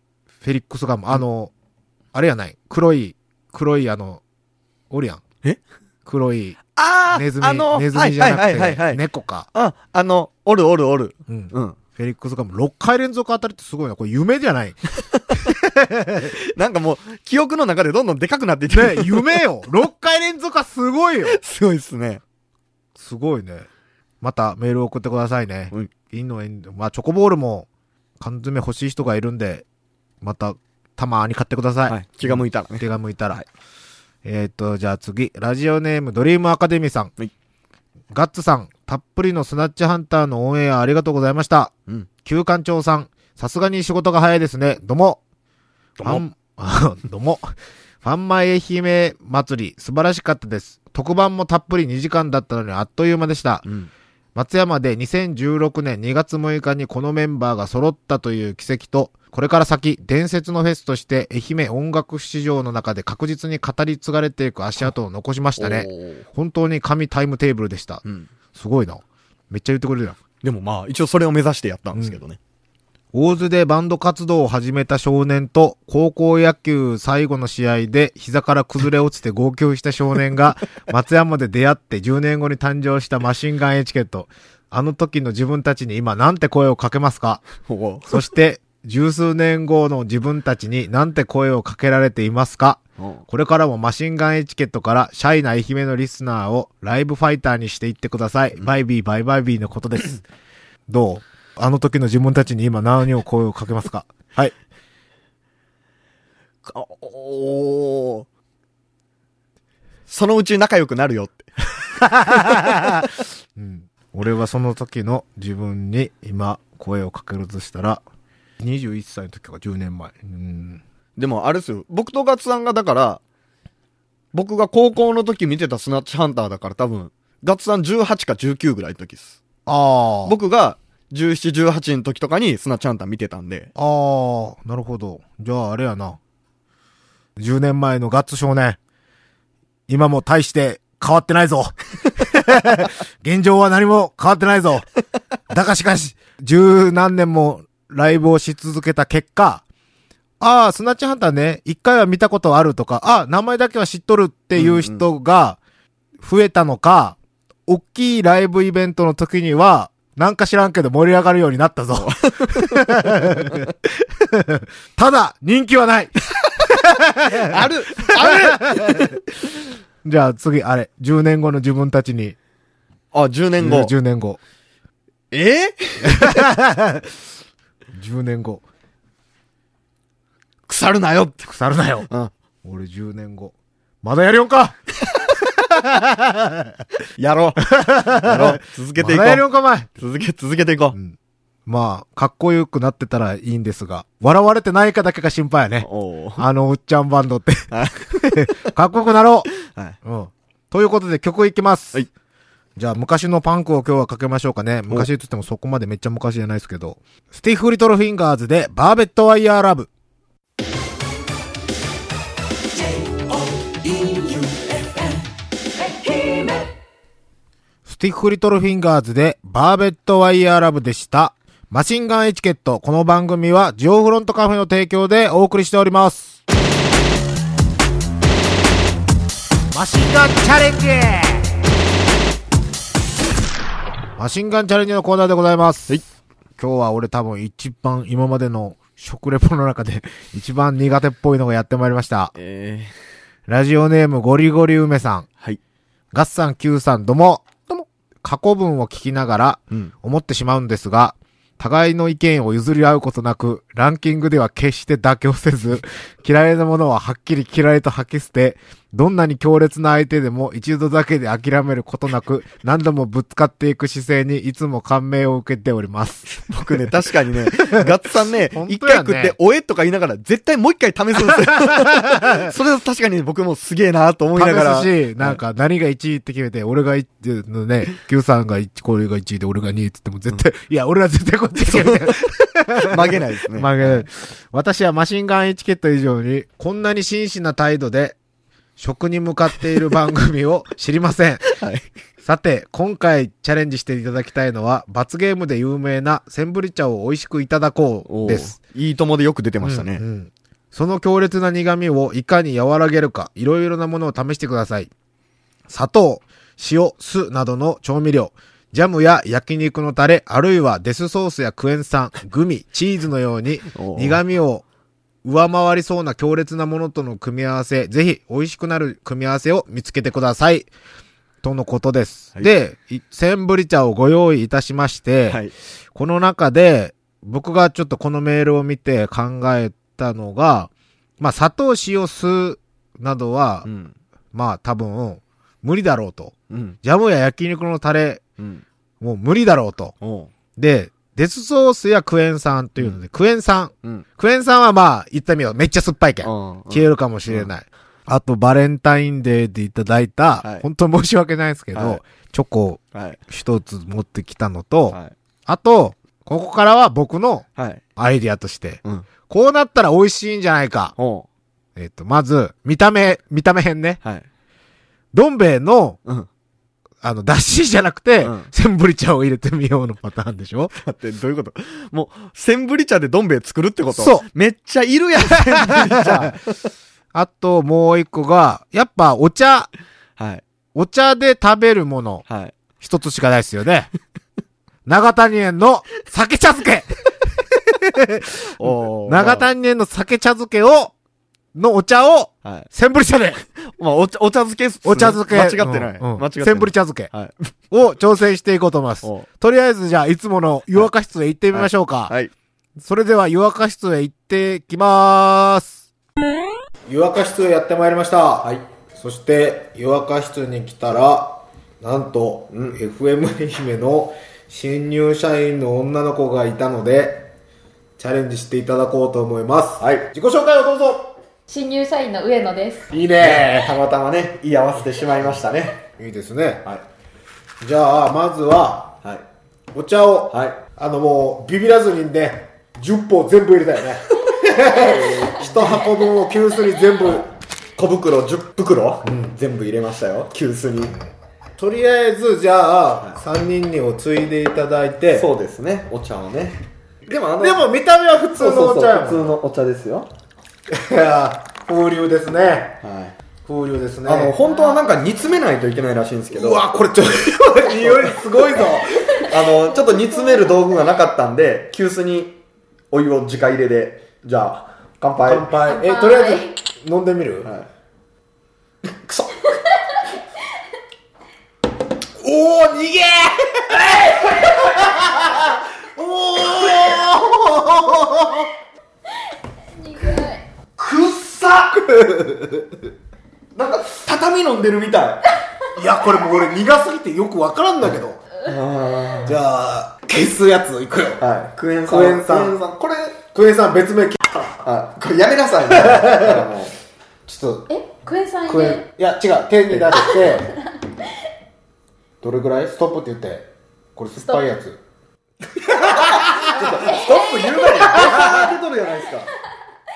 フェリックスガム。あの、あれやない。黒い、黒いあの、おるやん。え黒い、あネズミ、ネズミじゃなはいはいはいくはいはて、い。猫か。あ、あの、おるおるおる。うん。うん。フェリックスガム。6回連続当たりってすごいな。これ夢じゃない。なんかもう、記憶の中でどんどんでかくなっていってね、夢よ。6回 連続はすごいよ。すごいっすね。すごいね。またメールを送ってくださいね。はい銀の円、まあチョコボールも缶詰欲しい人がいるんで、またたまに買ってください。はい。気が向いたらね。手が向いたら。はいえーっと、じゃあ次、ラジオネームドリームアカデミーさん。はいガッツさん、たっぷりのスナッチハンターのオンエアありがとうございました。うん。旧館長さん、さすがに仕事が早いですね。どうも。どうもファン どうも。ファンマイ愛媛祭り、素晴らしかったです。特番もたっぷり2時間だったのにあっという間でした。うん。松山で2016年2月6日にこのメンバーが揃ったという奇跡と、これから先、伝説のフェスとして愛媛音楽市場の中で確実に語り継がれていく足跡を残しましたね。おー本当に神タイムテーブルでした。うん。すごいな。めっちゃ言ってくれるやん。でもまあ、一応それを目指してやったんですけどね。大津でバンド活動を始めた少年と、高校野球最後の試合で膝から崩れ落ちて号泣した少年が、松山で出会って10年後に誕生したマシンガンエチケット。あの時の自分たちに今なんて声をかけますかおーそして、十数年後の自分たちになんて声をかけられていますかおこれからもマシンガンエチケットからシャイな愛媛のリスナーをライブファイターにしていってください。バイビーバイバイビーのことです。どうあの時の自分たちに今何を声をかけますかはい。ーおーそのうち仲良くなるよって。うん。俺はその時の自分に今声をかけるとしたら、21歳の時から10年前。うん。でもあれですよ、僕とガッツさんがだから、僕が高校の時見てたスナッチハンターだから多分、ガッツさん18か19ぐらいの時です。ああ。僕が17、18の時とかにスナちゃんたん見てたんで、ああ、なるほど。じゃああれやな。10年前のガッツ少年。今も大して変わってないぞ。現状は何も変わってないぞ。だがしかし、十何年もライブをし続けた結果、ああ、スナッチハンターね、一回は見たことあるとか、ああ、名前だけは知っとるっていう人が増えたのか、大きいライブイベントの時には、なんか知らんけど盛り上がるようになったぞ。ただ、人気はない。あるあるじゃあ次、あれ、10年後の自分たちに、あ、10年後。 10年後。えー10年後。腐るなよって。腐るなよ。うん。俺10年後。まだやりよんかやろう。やろう。 続けていこまだやりよう。んか、お前。続け、続けていこう。まあ、かっこよくなってたらいいんですが、笑われてないかだけが心配やね。おーあのおっちゃんバンドっては。 かっこよくなろはい。う。うん。ということで曲いきます。はい。じゃあ昔のパンクを今日はかけましょうかね。昔って言ってもそこまでめっちゃ昔じゃないですけど。スティッフ・リトル・フィンガーズでバーベット・ワイヤー・ラブ。スティッフリトルフィンガーズでバーベットワイヤーラブでした。マシンガンエチケット、この番組はジオフロントカフェの提供でお送りしております。マシンガンチャレンジマシンガンチャレンジのコーナーでございます。はい今日は俺多分一番今までの食レポの中で一番苦手っぽいのがやってまいりました。えー、ラジオネームゴリゴリ梅さん。はい。ガッサン Q さんどうも。どうも。過去文を聞きながらうん。思ってしまうんですが、互いの意見を譲り合うことなく、ランキングでは決して妥協せず、 嫌いなものははっきり嫌いと吐き捨て、どんなに強烈な相手でも一度だけで諦めることなく、何度もぶつかっていく姿勢にいつも感銘を受けております。 僕ね、確かに ね、ガッツさんね本、当一、や回ね食って、おえとか言いながら、絶対もう一回試すんです よ。それは確かに僕もすげえなと思いながら。試すし、なんか何が1位って決めて、俺が1位のね、Q さんが1、これが1位で俺が2位って言っても絶対、いや、俺は絶対こっち決めて曲げないです ね。まあ私はマシンガンエチケット以上に、こんなに真摯な態度で、食に向かっている番組を知りませ ん。はいさて、今回チャレンジしていただきたいのは、罰ゲームで有名なセンブリ茶を美味しくいただこおうーです。。いいともでよく出てましたうねん。うんその強烈な苦味をいかに和らげるか、いろいろなものを試してください。砂糖、塩、酢などの調味料、ジャムや焼肉のタレ、あるいはデスソースやクエン酸、グミ、チーズのように、おー苦味を上回りそうな強烈なものとの組み合わせ、ぜひ美味しくなる組み合わせを見つけてください。とのことです。はいで、いセンブリ茶をご用意いたしまして、はい。この中で、僕がちょっとこのメールを見て考えたのが、まあ、砂糖、塩、酢などは、うん。まあ、多分、無理だろうと。うん。ジャムや焼肉のタレ、うん。もう無理だろうと。おう。で、デスソースやクエン酸というので、クエン酸。うん。クエン酸はまあ、言ってみよう。めっちゃ酸っぱいけん。消消えるかもしれない。あと、バレンタインデーでいただいた、はい本当申し訳ないですけど、はいチョコはい。一つ持ってきたのと、はい。あと、ここからは僕のはい。アイディアとして、うん。こうなったら美味しいんじゃないか。おう。えっ、と、まず、見た目、見た目編ね。はい。どん兵衛の、うん。あの、だしじゃなくて、うんセンブリ茶を入れてみようのパターンで しょ待って、どういうこともう、センブリ茶でどん兵衛作るってことそう。めっちゃいるやん、センブリ茶。 あと、もう一個が、やっぱお茶、はい。お茶で食べるもの。はい。一つしかないですよね。 長谷園の酒茶漬けおー長谷園の酒茶漬けを、のお茶を、はい。センブリ茶で、 まあ、お茶、お茶漬けっすねお茶漬け。間違ってない。うんうん間違ってない。センブリ茶漬けはい。を挑戦していこうと思います。おうとりあえずじゃあ、いつもの湯沸かし室へ行ってみましょうか。はい。それでは湯沸かし室へ行ってきまーす。湯沸かし室へやってまいりました。はい。そして、湯沸かし室に来たら、なんと、ん FM 愛媛の新入社員の女の子がいたので、チャレンジしていただこうと思います。はい。自己紹介をどうぞ新入社員の上野です。いいねたまたまね、言い合わせてしまいましたね。いいですね。はい。じゃあ、まずは、はい。お茶を、はいあのもう、ビビらずにね、10本全部入れたよ ね。一箱分を急須に全部。小袋10袋、全部入れましたよ。急須に。とりあえず、じゃあ、3人にお継いでいただいて、そうですね。お茶をね。でもあの、でも見た目は普通そうのそうおそう、茶やもん普通のお茶ですよ。いやー風流ですね。はい。風流ですね。あの、本当はなんか煮詰めないといけないらしいんですけうど、わ、これちょっと、匂いすごいぞ。 あの、ちょっと煮詰める道具がなかったんで、急須にお湯を直入れで、じゃあ、乾杯。乾杯。え、乾杯とりあえず、飲んでみるはい。くそ おー、逃げー 苦いあくっさ なんか、畳飲んでるみたい。いや、これもう俺苦すぎてよくわからんだけど。じゃあ、消すやついくよ。はい。クエン酸クエン酸。クエンこれ、クエン酸別名きあ、これやめなさい、ね。もうちょっと、えクエン酸ク入エれン、いや、違う、手に出して、どれぐらいストップって言って、これ酸っぱいやつ。ストップ言うなり、が出とるじゃないですか。